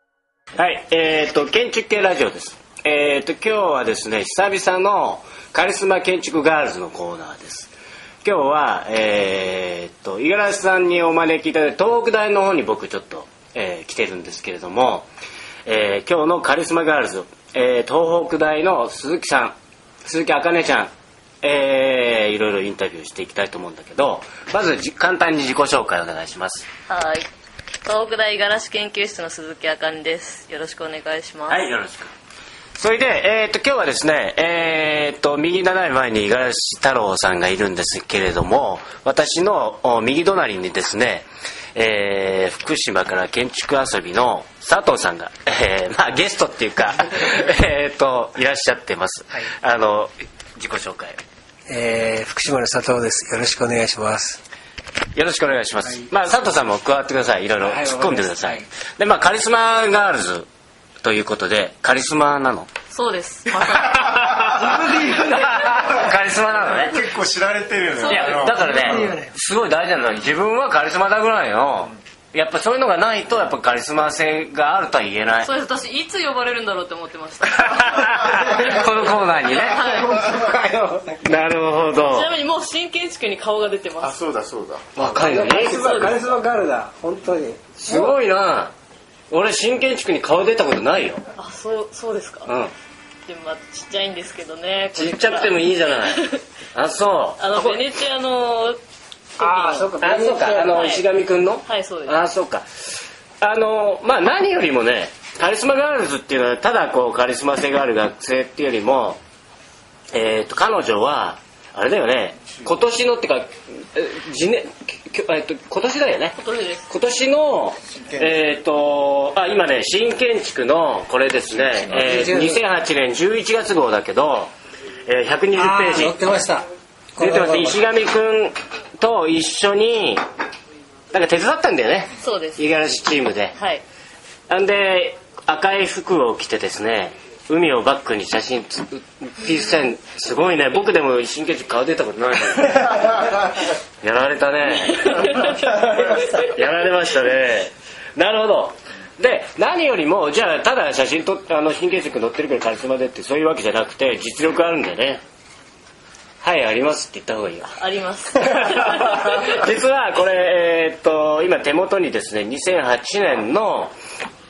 い、えっ、と建築系ラジオです。えっ、と今日はですね久々のカリスマ建築ガールズのコーナーです。今日はえっ、と五十嵐さんにお招きいただいて東北大の方に僕ちょっと、えー来てるんですけれども、えー今日のカリスマガールズ、えー東北大の鈴木さん、鈴木あかねちゃん。えーいろいろインタビューしていきたいと思うんだけどまずじ簡単に自己紹介お願いしますはい。東北大ガラス研究室の鈴木あかねです。よろしくお願いします。はい、よろしく。それで、えー、と今日はですね、えー、と右斜め前に五十嵐太郎さんがいるんですけれども私のお右隣にですね、えー福島から建築遊びの佐藤さんが、えーまあ、ゲストっていうか えーといらっしゃってます、はいあの自己紹介えー、福島の佐藤です。よろしくお願いします。よろしくお願いします、はいまあ、佐藤さんも加わってくださいいろいろはい突っ込んでください、わかりまでまあカリスマガールズということでカリスマなのそ うです。まさカリスマなのね結構知られてるよねいやだからねすごい大事なのは自分はカリスマだぐらいのやっぱそういうのがないとやっぱカリスマ性があるとは言えなに。 いそうです。私、いつ呼ばれるんだろうって思ってま した。このコーナーにねなるほどちなみにもう新建築に顔が出てまあす。そうだそうだ若いよねカリスマ、カリスマガールだ。本当に。すごいな俺新建築に顔出たことないよ、あ、そう、そうですうか。ん、でもまあ、ちっちゃいんですけどね。ちっちゃくてもいいじゃないあそう あの、ベネチアの、ああ、そうか。あそうかあのはい石上くんのはい、そうです。ああそうかあのまあ何よりもねカリスマガールズっていうのはただこうカリスマ性がある学生っていうよりもえっ、と彼女はあれだよね今年のってかえ次年きょえっと今年だよね今年です。今年のえっ、とあ今ね新建築のこれですね、えー2008年11月号だけど、えー120ページ乗ってました。出てます石上くんと一緒になんか手伝ったんだよねそうです。五十嵐チームではい。なんで赤い服を着てですね海をバックに写真つピースサインすごいね僕でも神経質顔出たことないからやられたねやられましたねなるほどで何よりもじゃあただ写真撮っあの神経質載ってるからカリスマでってそういうわけじゃなくて実力あるんだよねはいありますって言った方がいいよあります。 実はこれ、えーっと今手元にですね2008年の、